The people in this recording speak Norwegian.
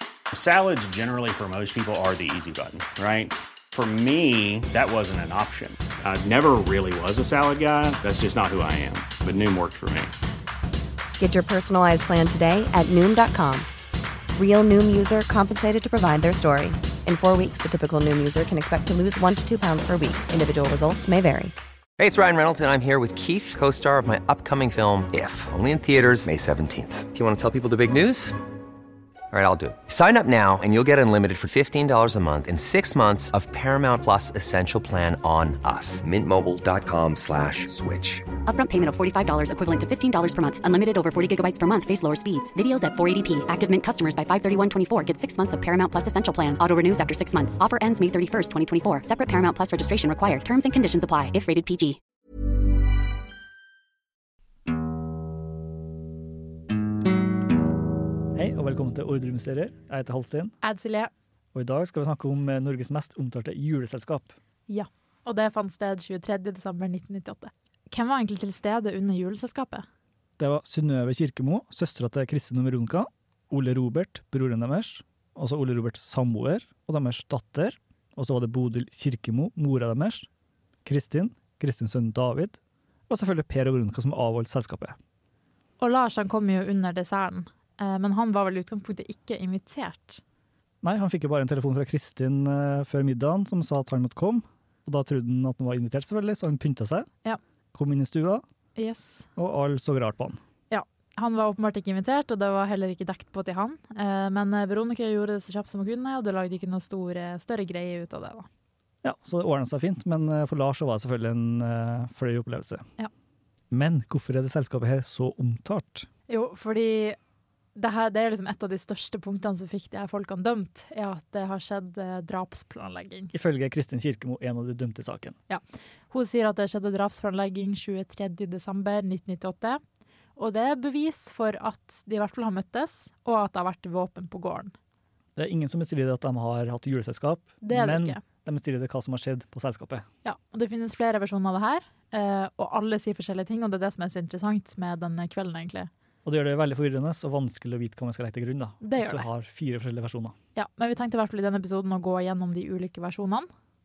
Salads, generally, for most people, are the easy button, right? For me, that wasn't an option. I never really was a salad guy. That's just not who I am. But Noom worked for me. Get your personalized plan today at Noom.com. Real Noom user compensated to provide their story. In four weeks, the typical Noom user can expect to lose one to two pounds per week. Individual results may vary. Hey, it's Ryan Reynolds, and I'm here with Keith, co star of my upcoming film, If, only in theaters, May 17th. Do you want to tell people the big news? All right, I'll do it. Sign up now and you'll get unlimited for $15 a month in six months of Paramount Plus Essential Plan on us. Mintmobile.com slash switch. Upfront payment of $45 equivalent to $15 per month. Unlimited over 40 gigabytes per month. Face lower speeds. Videos at 480p. Active Mint customers by 531.24 get six months of Paramount Plus Essential Plan. Auto renews after six months. Offer ends May 31st, 2024. Separate Paramount Plus registration required. Terms and conditions apply if rated PG. Hei og velkommen til Ordreministerier. Jeg heter Halstein, Ad Silje. og i dag skal vi snakke om eh, Norges mest omtalte juleselskap. Ja. Og det fant sted 23.12.1998. Hvem var egentlig til stede under juleselskapet? Det var Synnøve Kirkemo, søstera til Kristin og Veronica, Ole Robert, broren deres, og så Ole Roberts samboer og deres datter, og så var det Bodil Kirkemo, mora deres, Kristin, Kristins sønn David, og selvfølgelig Per og Veronica som avholdt selskapet. Og Lars han kom jo under desserten, eh, men han var vel i utgangspunktet ikke invitert. Nei, han fikk jo bare en telefon fra Kristin eh, før middagen som sa at han måtte komme, og da trodde han at han var invitert selvfølgelig, så han pynta seg, Ja. kom inn i stua, Yes. og alle så rart på han. Han var åpenbart ikke invitert, og det var heller ikke dekt på til han. Eh, Men eh, Veronica gjorde det så kjapt som hun kunne, og det lagde ikke noe store, større greie ut av det. da. Ja, så det ordna seg fint, men eh, for Lars så var det selvfølgelig en eh, fløy opplevelse. Ja. Men hvorfor er det selskapet her så omtalt? Jo, fordi det, her, det er liksom et av de største punktene som fikk de her folkene dømt, er at det har skjedd eh, drapsplanlegging. Ifølge Kristin Kirkemo, en av de dømte i saken. Hun sier at det skjedde drapsplanlegging 23.12.1998. Og det er bevis for at de i hvert fall har møttes, og at det har vært våpen på gården. Det er ingen som bestrider at de har hatt juleselskap, Det er det men ikke. de bestrider hva som har skjedd på selskapet. Ja, og Det finnes flere versjoner av det her, eh, og alle sier forskjellige ting. Og det er det som er så interessant med denne kvelden, egentlig. Og det gjør det veldig forvirrende og vanskelig å vite hva man skal legge til grunn. da. Det gjør At det. du har fire forskjellige versjoner. Ja, Men vi tenkte i hvert fall i denne episoden å gå gjennom de ulike versjonene.